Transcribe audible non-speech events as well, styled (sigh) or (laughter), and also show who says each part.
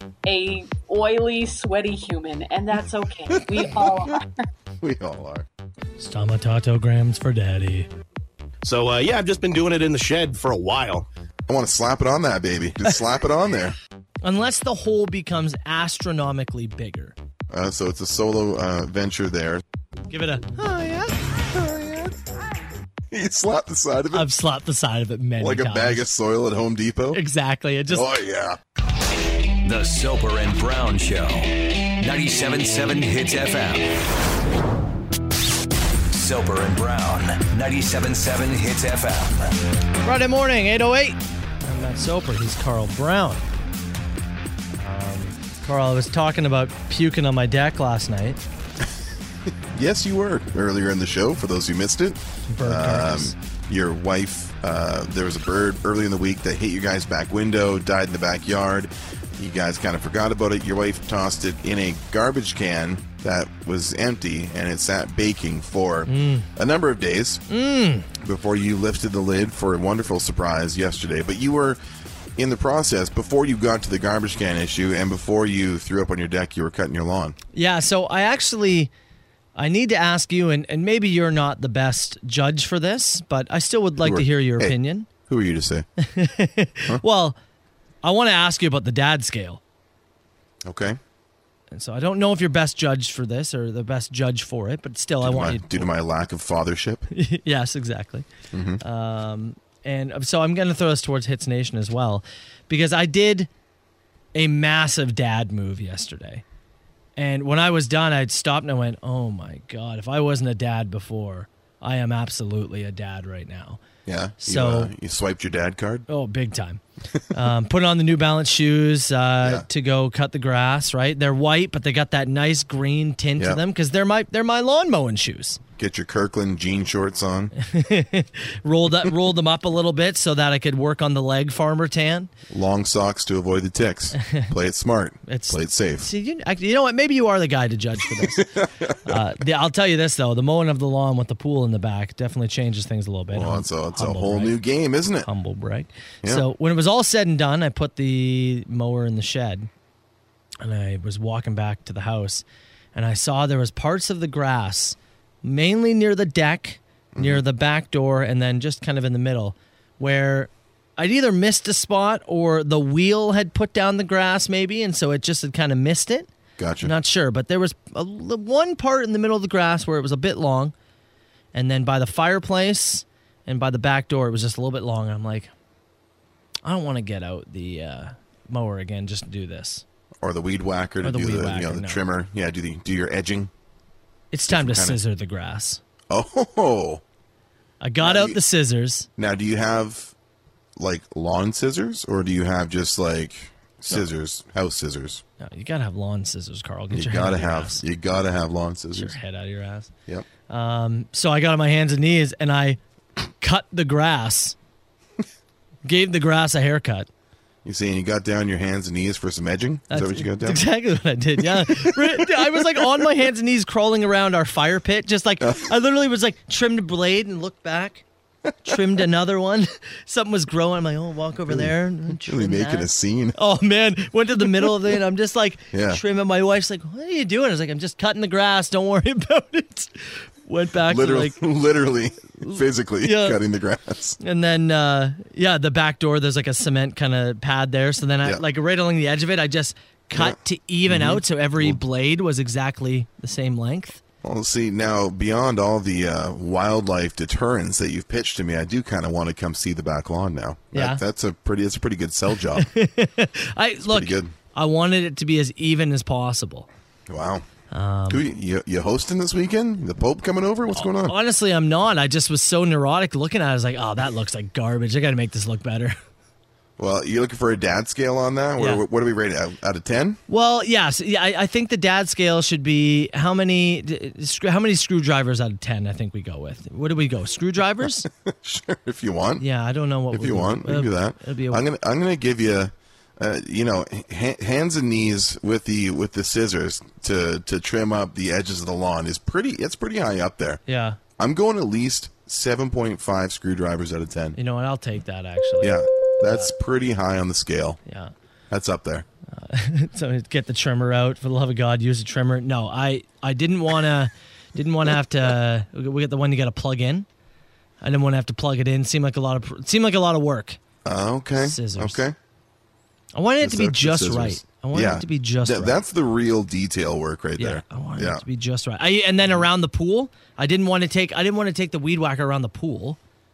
Speaker 1: a oily, sweaty human, and that's okay. We all are.
Speaker 2: We all are.
Speaker 3: Stomatograms for daddy.
Speaker 4: So uh, yeah, I've just been doing it in the shed for a while.
Speaker 2: I want to slap it on that baby. Just slap it on there.
Speaker 3: Unless the hole becomes astronomically bigger.
Speaker 2: Uh, so it's a solo uh, venture there. (laughs)
Speaker 3: Give it a. Oh yeah.
Speaker 2: You slapped the side of it.
Speaker 3: I've slapped the side of it many
Speaker 2: Like a
Speaker 3: times.
Speaker 2: bag of soil at Home Depot.
Speaker 3: Exactly. It just.
Speaker 2: Oh yeah.
Speaker 5: The Soper and Brown Show. 97.7 Hits FM. Soper and Brown. 97.7 Hits FM.
Speaker 3: Friday morning, 808. I'm Matt Soper. He's Carl Brown. Um, Carl, I was talking about puking on my deck last night.
Speaker 2: Yes, you were earlier in the show. For those who missed it,
Speaker 3: Bird carcass.
Speaker 2: your wife, uh, there was a bird early in the week that hit your guys' back window, died in the backyard. You guys kind of forgot about it. Your wife tossed it in a garbage can that was empty, and it sat baking for
Speaker 3: Mm.
Speaker 2: a number of days before you lifted the lid for a wonderful surprise yesterday. But you were in the process before you got to the garbage can issue, and before you threw up on your deck, you were cutting your lawn.
Speaker 3: Yeah, so I actually I need to ask you, and, and maybe you're not the best judge for this, but I still would like
Speaker 2: Who
Speaker 3: to
Speaker 2: are-
Speaker 3: hear your (laughs)
Speaker 2: hey,
Speaker 3: opinion.
Speaker 2: Who are you to say?
Speaker 3: Well, I want to ask you about the dad scale.
Speaker 2: Okay.
Speaker 3: And so I don't know if you're best judge for this or the best judge for it, but still, I want you.
Speaker 2: due to my lack of
Speaker 3: (laughs)
Speaker 2: fathership.
Speaker 3: yes, exactly.
Speaker 2: Mhm.
Speaker 3: Um, and so I'm going to throw this towards Hits Nation as well, because I did a massive dad move yesterday. And when I was done, I'd stopped and I went, oh my God, if I wasn't a dad before, I am absolutely a dad right now.
Speaker 2: Yeah.
Speaker 3: So-
Speaker 2: you, uh, you swiped your dad card.
Speaker 3: Oh, big time. um, put on the New Balance shoes uh, to go cut the grass, right? They're white, but they got that nice green tint
Speaker 2: Yeah.
Speaker 3: to them because they're my, they're my lawn mowing shoes.
Speaker 2: Get your Kirkland jean shorts
Speaker 3: (laughs)
Speaker 2: on.
Speaker 3: rolled up, rolled them up a little bit so that I could work on the leg farmer tan.
Speaker 2: Long socks to avoid the ticks. Play it
Speaker 3: (laughs)
Speaker 2: smart. Play it safe.
Speaker 3: See, you, actually, you know what? Maybe you are the guy to judge for this.
Speaker 2: (laughs)
Speaker 3: uh, the, I'll tell you this though: the mowing of the lawn with the pool in the back definitely changes things a little bit.
Speaker 2: Well,
Speaker 3: Hum-
Speaker 2: it's a, it's a
Speaker 3: humble
Speaker 2: whole
Speaker 3: brag.
Speaker 2: new game, isn't it?
Speaker 3: Humble brag.
Speaker 2: Yeah.
Speaker 3: So when it was all said and done, I put the mower in the shed, and I was walking back to the house, and I saw there was parts of the grass, mainly near the deck, near the back door, and then just kind of in the middle, where I'd either missed a spot or the wheel had put down the grass, maybe, and so it just had kind of missed it.
Speaker 2: Gotcha.
Speaker 3: Not sure, but there was a, l- one part in the middle of the grass where it was a bit long, and then by the fireplace and by the back door, it was just a little bit long. I'm like, I don't want to get out the uh, mower again just to do this.
Speaker 2: Or the weed whacker to
Speaker 3: Or the
Speaker 2: do
Speaker 3: weed
Speaker 2: the, you
Speaker 3: whacker,
Speaker 2: know, the
Speaker 3: no.
Speaker 2: trimmer. Yeah, do the do your edging. (laughs)
Speaker 3: It's time to
Speaker 2: Different kinda-
Speaker 3: scissor the grass.
Speaker 2: Oh.
Speaker 3: I got out the scissors.
Speaker 2: Now, do you have like lawn scissors, or do you have just like scissors, house scissors?
Speaker 3: No, you gotta have lawn scissors, Carl. Get
Speaker 2: You
Speaker 3: your
Speaker 2: gotta
Speaker 3: head out of your
Speaker 2: have
Speaker 3: ass.
Speaker 2: you gotta have lawn
Speaker 3: Get your
Speaker 2: scissors.
Speaker 3: head out of your ass.
Speaker 2: Yep.
Speaker 3: Um, so I got on my hands and knees and I cut
Speaker 2: (laughs)
Speaker 3: the grass. Gave the grass a haircut.
Speaker 2: You saying you got down on your hands and knees for some edging? Is that what you got down?
Speaker 3: That's exactly what I did. Yeah, Right, I was like on my hands and knees, crawling around our fire pit, just like I literally was like trimmed a blade and looked back, trimmed another one. (laughs) Something was growing. I'm like, oh, walk over there. And trim
Speaker 2: Really making
Speaker 3: that.
Speaker 2: a
Speaker 3: (laughs)
Speaker 2: scene.
Speaker 3: Oh man, went to the middle of it. and I'm just like
Speaker 2: Yeah.
Speaker 3: trimming. My wife's like, "What are you doing?" I was like, "I'm just cutting the grass. Don't worry (laughs) about it." Went back
Speaker 2: Literally,
Speaker 3: to like,
Speaker 2: (laughs) literally, physically
Speaker 3: Yeah.
Speaker 2: cutting the grass.
Speaker 3: and then uh, yeah, the back door. There's like a cement kind of pad there. So then I
Speaker 2: Yeah.
Speaker 3: like right along the edge of it, I just cut to even
Speaker 2: Mhm.
Speaker 3: out, so every blade was exactly the same length.
Speaker 2: Well, see now beyond all the uh, wildlife deterrents that you've pitched to me, I do kind of want to come see the back lawn now. That-
Speaker 3: Yeah.
Speaker 2: that's a pretty that's a pretty good sell
Speaker 3: (laughs)
Speaker 2: job.
Speaker 3: I look.
Speaker 2: pretty good.
Speaker 3: I wanted it to be as even
Speaker 2: (laughs)
Speaker 3: as possible.
Speaker 2: wow.
Speaker 3: Um,
Speaker 2: Who you, you, you hosting this weekend? The Pope coming over?
Speaker 3: Oh,
Speaker 2: What's going on?
Speaker 3: Honestly, I'm not. I just was so neurotic looking at. it. I was like, "Oh, that looks like garbage. I got to make this look better." (laughs)
Speaker 2: Well, you looking for a dad scale on that? Where,
Speaker 3: Yeah.
Speaker 2: What do we rate it out, out of ten? (laughs)
Speaker 3: Well, yes, yeah, I, I think the dad scale should be how many d- screw- how many screwdrivers out of ten? I think we go with. What do we
Speaker 2: (laughs)
Speaker 3: go? Screwdrivers?
Speaker 2: sure, if you want.
Speaker 3: Yeah, I don't know what.
Speaker 2: if
Speaker 3: we
Speaker 2: you
Speaker 3: would- uh,
Speaker 2: want, we can do that.
Speaker 3: It'll be a-
Speaker 2: I'm gonna I'm gonna give you, uh, you know, ha- hands and knees with the with the scissors to to trim up the edges of the lawn is pretty. It's pretty high up there.
Speaker 3: Yeah,
Speaker 2: I'm going at least seven point five screwdrivers out of ten.
Speaker 3: you know what? I'll take that actually.
Speaker 2: Yeah, that's pretty high on the scale.
Speaker 3: Yeah. (laughs)
Speaker 2: That's up there.
Speaker 3: so get the trimmer out for the love of God. Use a trimmer. No, I I didn't want to didn't want to have to. We got the one you got to plug in. I didn't want to have to plug it in. Seemed like a lot of pr- seemed like a lot of work.
Speaker 2: Uh, okay.
Speaker 3: Scissors.
Speaker 2: Okay.
Speaker 3: I wanted it to be
Speaker 2: Scissors,
Speaker 3: just
Speaker 2: scissors.
Speaker 3: right. I wanted
Speaker 2: Yeah.
Speaker 3: it to be just
Speaker 2: That-
Speaker 3: right.
Speaker 2: That's the real detail work right
Speaker 3: Yeah,
Speaker 2: there.
Speaker 3: I wanted it to be just right. I, and then around the pool, I didn't want to take I didn't want to take the weed whacker around the pool,